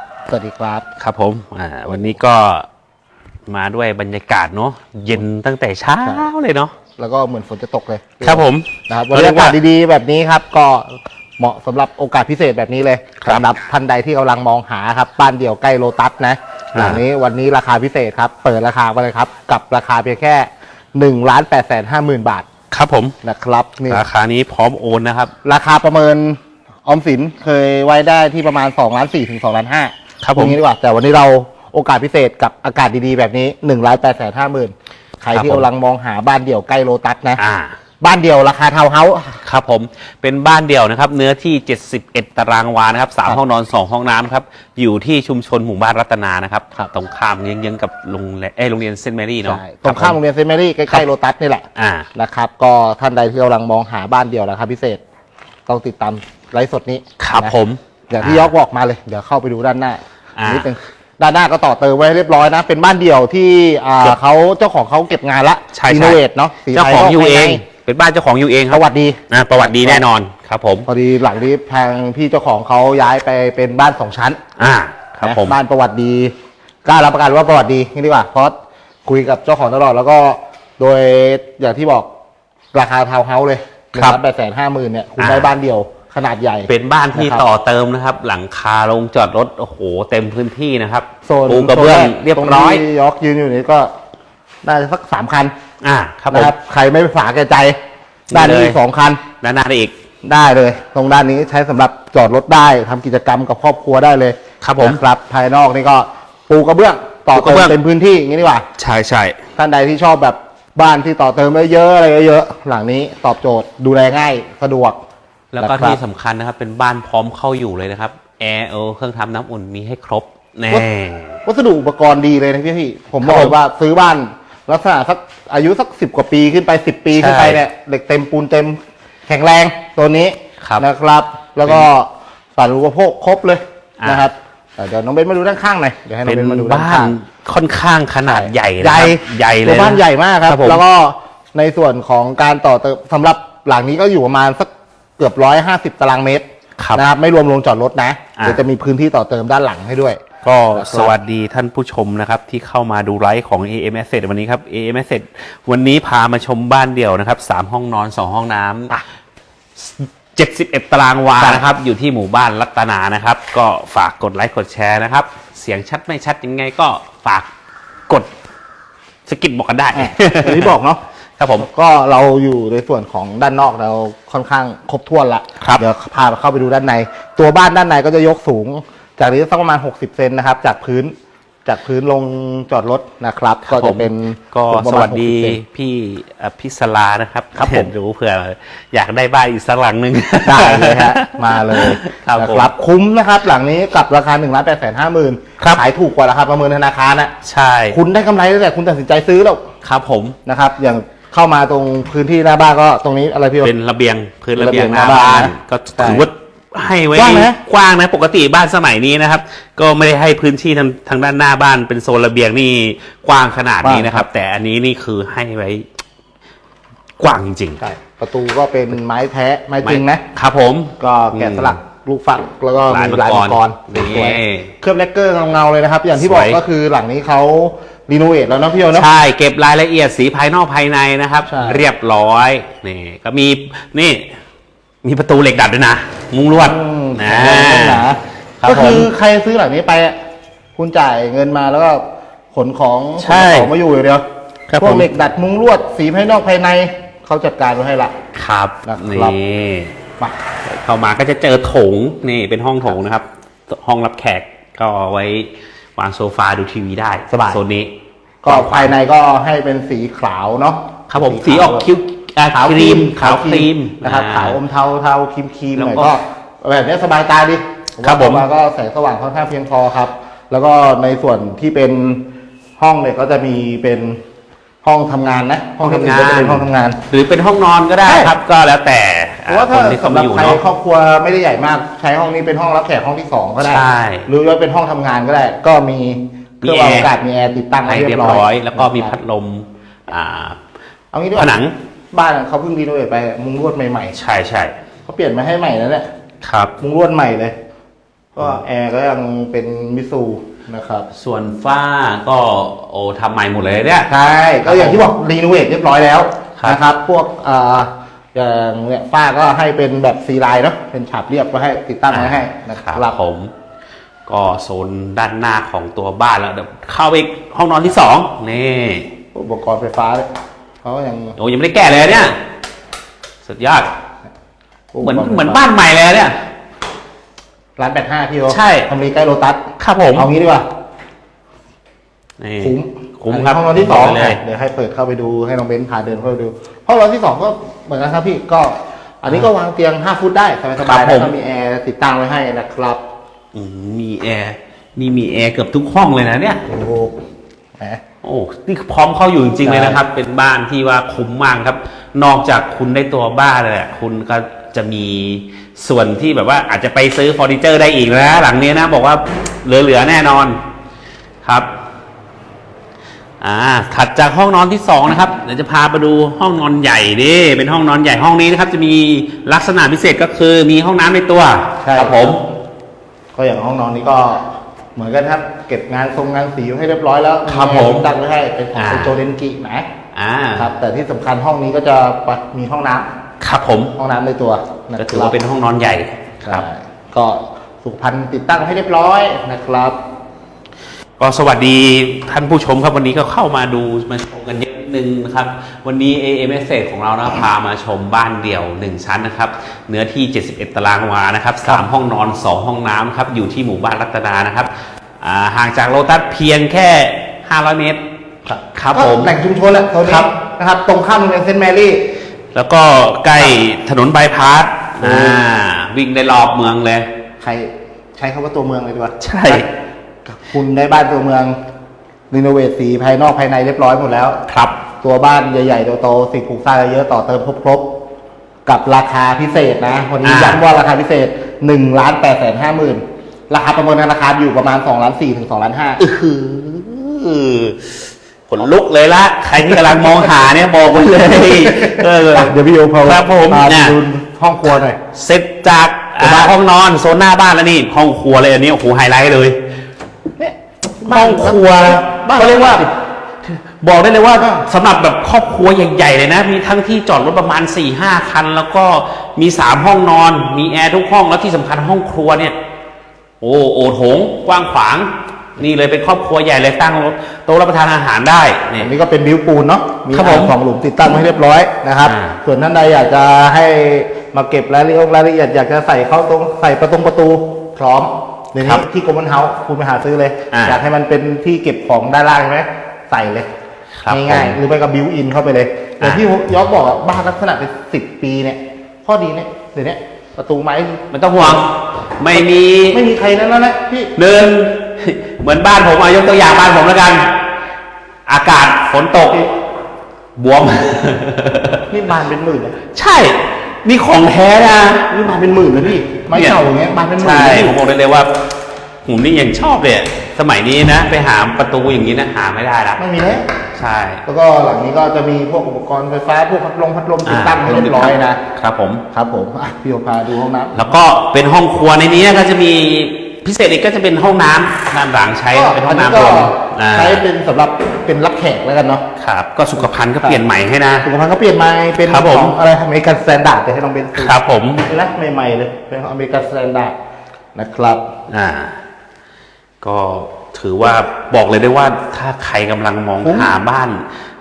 สวัสดีครับ ครับผม อ่า วันนี้ก็มาด้วยบรรยากาศเนาะ เย็นตั้งแต่เช้าเลยเนาะ แล้วก็เหมือนฝนจะตกเลย ครับผม นะครับบรรยากาศดีๆ แบบนี้ครับ ก็เหมาะสำหรับโอกาสพิเศษแบบนี้เลยครับสำหรับท่านใดที่กำลังมองหาครับ บ้านเดี่ยวใกล้โลตัสนะอ่าอย่างนี้วันนี้ราคาพิเศษครับ เปิดราคาไปเลยครับ กับราคาเพียงแค่1นึ่งล้านแปดแสนห้าหมื่นบาท ครับผม นะครับนี่ราคานี้พร้อมโอนนะครับ ราคาประเมิน ออมสินเคยไว้ได้ที่ประมาณ2ล้าน4ถึง2ล้าน5ครับผมอย่างนี้ดีกว่า แต่วันนี้เราโอกาสพิเศษกับอากาศดีๆ แบบนี้1นึ่งล้านแปดแสนห้าหมื่นใครที่กำลังมองหาบ้านเดี่ยวใกล้โลตัสนะอ่าบ้านเดี่ยวราคาทาวน์เฮาส์ครับผมเป็นบ้านเดี่ยวนะครับ เนื้อที่ 71 ตารางวานะครับสามครับห้องนอน 2 ห้องน้ำครับ อยู่ที่ชุมชนหมู่บ้านรัตนานะครับครับตรงข้ามเยื้องๆกับโรงแรมเอ้ยโรงเรียนเซนต์แมรี่เนาะใช่ตรงข้ามโรงเรียนเซนต์แมรี่ใกล้ๆโลตัสนี่แหละอ่านะครับ ก็ท่านใดที่กำลังมองหาบ้านเดี่ยวราคาพิเศษ ต้องติดตาม ไลฟ์สดนี้ครับนะผม อย่างที่ยอกบอกมาเลย เดี๋ยวเข้าไปดูด้านหน้าอ่านิ นิดนึงด้านหน้าก็ต่อเติมไว้เรียบร้อยนะ เป็นบ้านเดี่ยวที่อ่าเก็บเขาเจ้าของเขาเก็บงานละใช่รีใช่โนเวทเนาะสีเจ้าไทยของนกอยู่เอง ภายในเป็นบ้านเจ้าของอยู่เองคปรับระวัติดีอ่าประวัติดีแน่นอนครับผม พอดีหลังนี้ทางพี่เจ้าของเขาย้ายไปเป็นบ้านสองชั้นอ่าครับนะผม บ้านประวัติดีกล้ารับประกันว่าประวัติดีนี่ดีกว่าเพราะคุยกับเจ้าของตลอดแล้วก็โดยอย่างที่บอกราคาทาวน์เฮาส์เลยหนึ่งครับล้านแปดแสนห้าหมื่นเนี่ยคุณอ่า ได้บ้านเดียว ขนาดใหญ่ เป็นบ้านที่นะครับต่อเติมนะครับ หลังคาลงจอดรถโอ้โหเต็มพื้นที่นะครับโซนปูกระเบื้องโซนแเรียบร้อยตงที่ยอกยืนอยู่นี้ก็น่าจะสักสามคันอ่าครับผนะม ครับใครไม่ฝาแก่ใจด้านนี้เลยอีกสองคัน ด้านหน้าได้อีก ได้เลย ตรงด้านนี้ใช้สำหรับจอดรถได้ทำกิจกรรมกับครอบครัวได้เลยครับผมนะครับภายนอกนี่ก็ปูกระเบื้องต่อปูกระเติเบื้มอง เต็มพื้นที่อย่างนี้ดีกว่า ใช่ใช่ท่านใดที่ชอบแบบบ้านที่ต่อเติมเยอะๆอะไรเยอะๆหลังนี้ตอบโจทย์ดูแลง่ายสะดวก แล้วก็นะครับที่สำคัญนะครับ เป็นบ้านพร้อมเข้าอยู่เลยนะครับแอร์เออเครื่องทำน้ำอุ่นมีให้ครบแน่วัสดุอุปกรณ์ดีเลยนะพี่พี่ผมครับบอกผมเลยว่าซื้อบ้านลักษณะสักอายุสักสิบกว่าปีขึ้นไปสิบปีขึ้นไปใช่เนี่ยเหล็กเต็มปูนเต็มแข็งแรงตัวนี้ครับนะครับ แล้วก็สารุปโภคครบเลยอ่านนะครับแต่เดี๋ยวน้องเบนมาดูด้านข้างหน่อยเดี๋ยวให้น้อเป็งนเบนมาดูด้านบ้าข้านงค่อนข้างขนาดใหญ่ใหญ่นะครับใหญ่เลยตัวบ้านะใหญ่มากครับครับผมแล้วก็ในส่วนของการต่อเติมสำหรับหลังนี้ก็อยู่ประมาณสัก เกือบร้อยห้าสิบตารางเมตรครับนะครับไม่รวมโรงจอดรถนะอ่าเดี๋ยวจะมีพื้นที่ต่อเติมด้านหลังให้ด้วย ก็สวัสดีท่านผู้ชมนะครับ ที่เข้ามาดูไลฟ์ของ AM Asset วันนี้ครับ AM Asset วันนี้พามาชมบ้านเดี่ยวนะครับสามห้องนอนสองห้องน้อะำ71 ตารางวานะครับ อยู่ที่หมู่บ้านรัตนานะครับ ก็ฝากกดไลค์กดแชร์นะครับ เสียงชัดไม่ชัดยังไงก็ฝากกดสกิดบอกกันได้อะอย่างที่บอกเนาะ ครับผมก็เราอยู่ในส่วนของด้านนอกเราค่อนข้างครบถ้วนละครับเดี๋ยวพาเข้าไปดูด้านใน ตัวบ้านด้านในก็จะยกสูง จากนี้สักประมาณ 60 เซนนะครับ จากพื้นจากพื้นลงจอดรถนะครับ ก็จะเป็นก็สูงประสมาณวัสดี60เซนพี่อภิสลานะครับครับผมรู้เผื่ออยากได้บ้านอีกสักหลังหนึ่งได้เลยฮะมาเลยครับนะผมครับคุ้มนะครับ หลังนี้กับราคา1นึ่งล้านแปดแสนห้าหมื่นครับขายถูกกว่าราคาประเมินธนาคารนะใช่ คุณได้กำไรตั้งแต่คุณตัดสินใจซื้อแล้วครับผมนะครับ อย่าง เข้ามาตรงพื้นที่หน้าบ้านก็ตรงนี้อะไรพี่โอเป็นระเบียงพื้นระเบียงระเบียงหน้าหน้าบ้าบ้านนก็ใช่ถือว่าให้ไว้กว้างไหมกว้างนะปกติบ้านสมัยนี้นะครับ ก็ไม่ได้ให้พื้นที่ทางทางด้านหน้าบ้านเป็นโซนระเบียงนี่กว้างขนาดนี้นะครับ แต่อันนี้นี่คือให้ไว้ กว้างจริงใช่ประตูก็เป็นไม้แท้ไม้ๆจริงนะครับผมก็แกะสลักลูกฟักแล้วก็ลายมีมังลายกมัรงกรนี่สวยๆเคลือบแลกเกอร์เงาๆเลยนะครับ อย่างที่บอสกวยก็คือหลังนี้เขา รีโนเวทแล้วเนาะพี่โอเนาะใช่ เก็บรายละเอียดสีภายนอกภายในนะครับ ใช่ เรียบร้อยนี่ก็มีนี่ มีประตูเหล็กดัดด้วยนะ มุ้งลวดอืมนะแข็งแรงหนาครับก็คือผมใครซื้อหลังนี้ไปอะคุณจ่ายเงินมาแล้วก็ขนของใช่ขนของมาอยู่อย่างเดียวครับพวผกม เหล็กดัดมุ้งลวดสีภายนอกภายในเขาจัดการไว้ให้ละ ครับนะครับ นี่มาเข้ามาก็จะเจอโถงนี่เป็นห้องโถงนะครับ ห้องรับแขกก็เอาไว้ วางโซฟาดูทีวีได้สบาย โซนนี้ก็ภายในก็ให้เป็นสีขาวเนาะครับผมสีออกคิ้วอ่าขาวครีมขาวครีมนะครับอ่ ขาวอมเทาเทาครีมครีมหแล้วน่อยก็ก็แบบนี้สบายตาดีครับผมว่าเข้ามาก็แสงสว่างค่อนข้างเพียงพอครับ แล้วก็ในส่วนที่เป็นห้องเนี่ยก็จะมีเป็น ห้องทำงานนะห้องที่หนึ่ก็จะเป็นห้องทำงาน หรือเป็นห้องนอนก็ได้ใช่ครับ ก็แล้วแต่เพราะว่าถ้าคนที่เขาสำหมารับอยู่ใครเนาะ ครอบครัวไม่ได้ใหญ่มาก ใช้ห้องนี้เป็นห้องรับแขกห้องที่สองก็ได้ใช่ หรือว่าเป็นห้องทำงานก็ได้ ก็มีเครื่องมีแอร์วางอากาศมีแอร์ติดตั้งให้ให้เรีเรียยบบร้ร้ออย ย แล้วก็มีพัดลมอ่าเอางี้ดีกว่าผนังบ้านเขาเพิ่งรีโนเวทไปมุงลวดใหม่ใช่ใช่ๆเขาเปลี่ยนมาให้ใหม่แล้วแหละครับ มุงลวดใหม่เลย ก็แอร์ก็ยังเป็นมิสู นะครับ ส่วนฝ้าก็โอ้ทำใหม่หมดเลยเนี่ย ใช่ ก็อย่างที่บอกรีโนเวทเรียบร้อยแล้วครับ นะครับ พวกอ่าอย่างเนี่ยฝ้าก็ให้เป็นแบบซีไลน์เนาะเป็นฉาบเรียบก็ให้ติดตั้งไว้ให้นะคครัรับบผม ก็โซนด้านหน้าของตัวบ้านแล้วเดี๋ยวเข้าไปอีกห้องนอนที่สองนี่อุปกรณ์ไฟฟ้าเนี่ยเขาก็ยังโอ้ยังไม่ได้แก้เลยเนี่ย สุดยอด เหมือนเหมือนบ้านใหม่เลยเนี่ย ร้านแปดห้าพี่โอใช่ ทำรีใกล้โลตัส ครับผมเอางี้ดีกว่านี่คุ้มคุ้มครับห้องนอนที่สองเลยเดี๋ยวให้เปิดเข้าไปดูให้น้องเบนซ์พาเดินเข้าไปดูห้องนอนที่สองก็เหมือนกันครับพี่ก็ อันนี้ก็วางเตียงห้าฟุตได้สบายๆครับผมแล้วก็มีแอร์ติดตั้งไว้ให้นะครับอืมมีแอร์นี่มีแอร์เกือบทุกห้องเลยนะเนี่ยโอ้โหแหมโอ้นี่พร้อมเข้าอยู่จริงๆเลยนะครับ เป็นบ้านที่ว่าคุ้มมากครับ นอกจากคุณได้ตัวบ้านเลยอะคุณก็จะมี ส่วนที่แบบว่าอาจจะไปซื้อเฟอร์นิเจอร์ได้อีกนะ หลังนี้นะบอกว่าเหลือๆแน่นอนครับอ่าถัดจากห้องนอนที่สองนะครับเดี๋ยวจะพาไปดูห้องนอนใหญ่ดิเป็นห้องนอนใหญ่ห้องนี้นะครับ จะมีลักษณะพิเศษก็คือมีห้องน้ำในตัวใช่ ครับผม ก็อย่างห้องนอนนี้ก็เหมือนกันครับ เก็บงานทรงงานสีไว้ให้เรียบร้อยแล้วครับผมตั้งไว้ให้เป็นของอ่าคุณโจเดนกินะอ่า ครับแต่ที่สำคัญห้องนี้ก็จะมีห้องน้ำ ครับผมห้องน้ำในตัวนะก็คถือรับว่าเป็นห้องนอนใหญ่ใช่ก็สุขภัณฑ์ติดตั้งให้เรียบร้อยนะครับ ก็สวัสดีท่านผู้ชมครับวันนี้ก็เข้ามาดูมาชมกันเยอะนิดนึงนะครับ วันนี้ AM s อของเรานะพามาชมบ้านเดี่ยว 1 ชั้นนะครับ เนื้อที่ 71 ตารางวานะครับสามห้องนอน 2 ห้องน้ำครับ อยู่ที่หมู่บ้านรัตนานะครับอ่าห่างจากโลตัสเพียงแค่ 500 เมตร ครับก็ผมแหล่งชุมชนแหละโซนครันี้บนะครับ ตรงข้ามโรงเรียนเซนต์แมรี่ แล้วก็ใกล้ถนนบายพาสอือ่ามวิ่งได้รอบเมืองเลย ใครใช้คำว่าตัวเมืองเลยดีกว่าใช่ คุณได้บ้านตัวเมืองรีโนเวทสีภายนอกภายในเรียบร้อยหมดแล้วครับ ตัวบ้านใหญ่ๆโตๆสิ่งปลูกสร้างเยอะๆต่อเติมครบๆกับราคาพิเศษนะวันนี้อ่าย้ำว่าราคาพิเศษ1นึ่งล้านแปดแสนห้าหมื่นราคาประเมินราคาอยู่ประมาณ2ล้านสี่ถึง2ล้านห้าอื้อหือ ขนลุกเลยละใครที่กำลังมองหาเนี่ยบอกไปเลย เออ เดี๋ยวพี่โอพาครับผมพาไปเนี่ย ดูห้องครัวหน่อย เสร็จจากตัวบ้านอ่าห้องนอนโซนหน้าบ้านแล้วนี่ห้องครัวเลยอันนี้โอ้โหไฮไลท์เลยเนี่ยห้องครัวบ้านเขาเรียกว่า บอกได้เลยว่าบ้าน สำหรับแบบครอบครัวใหญ่ๆเลยนะ มีทั้งที่จอดรถประมาณ4ี่ห้าคัน แล้วก็มีสามห้องนอน มีแอร์ทุกห้องแล้วที่สำคัญห้องครัวเนี่ย โอ้โอโถงกว้างขวาง นี่เลยเป็นครอบครัวใหญ่เลยตั้งโต๊ะรับประทานอาหารได้เนี่ย อันนี้ก็เป็นบิวปูนเนาะมีครับอ่างผมสองหลุมติดตั้งให้เรียบร้อยนะครับ อ่า ส่วนท่านใดอยากจะให้มาเก็บรายละเอียดรายละเอียดอยากจะใส่เข้าตรงใส่ประตูประตูพร้อมเดี๋ยวนี้ที่กรมนเฮาคุณไปหาซื้อเลยอ่าอยากให้มันเป็นที่เก็บของด้านล่างใช่ไหมใส่เลยครับง่ายผมๆหรือไปกับบิวอินเข้าไปเลยแต่อ่า ที่ยอกบอกอะบ้านลักษณะเป็นสิบปีเนี่ยข้อดีเนี่ยเดี๋ยวนี้ประตูไม้ไม่ต้องห่วง ไม่มีไม่มีใครนั่นแล้วนะพี่ หนึ่ง เหมือนบ้านผมอายกตัวอย่างบ้านผมแล้วกัน อากาศฝนตก บวม นี่บานเป็นหมื่นเลยใช่ นี่ของแท้นะนี่บานเป็นหมื่นเลยพี่ไม้เก่าอย่างเงี้ยบานเป็นหมื่นใช่เลยผมบอกได้เลยว่าผมนี่ยังชอบเลยอะสมัยนี้นะ ไปหาประตูอย่างนี้นะหาไม่ได้ละไม่มีแล้วใช่ แล้วก็หลังนี้ก็จะมีพวกอุปกรณ์ไฟฟ้าพวกพัดลมพัดลมติดตั้งให้เรียบร้อยนะครับผมครับผมอะพี่โอพาดูห้องน้ำแล้วก็เป็นห้องครัวในนี้ก็จะมี พิเศษอีกก็จะเป็นห้องน้ำด้านหลังใช้เป็นห้องน้ำรวมอ่าใช้เป็นสำหรับเป็นรับแขกแล้วกันเนาะ ครับก็สุขภัณฑ์ก็เปลี่ยนใหม่ให้นะ สุขภัณฑ์ก็เปลี่ยนใหม่เป็นครับผม ของอะไรอเมริกันสแตนดาร์ดเดี๋ยวให้ลองเป็นครับผมนะใหม่ๆเลยเป็นของอเมริกันสแตนดาร์ดนะครับ อ่า ก็ถือว่าบอกเลยได้ว่าถ้าใครกำลังมองคุ้มหาบ้าน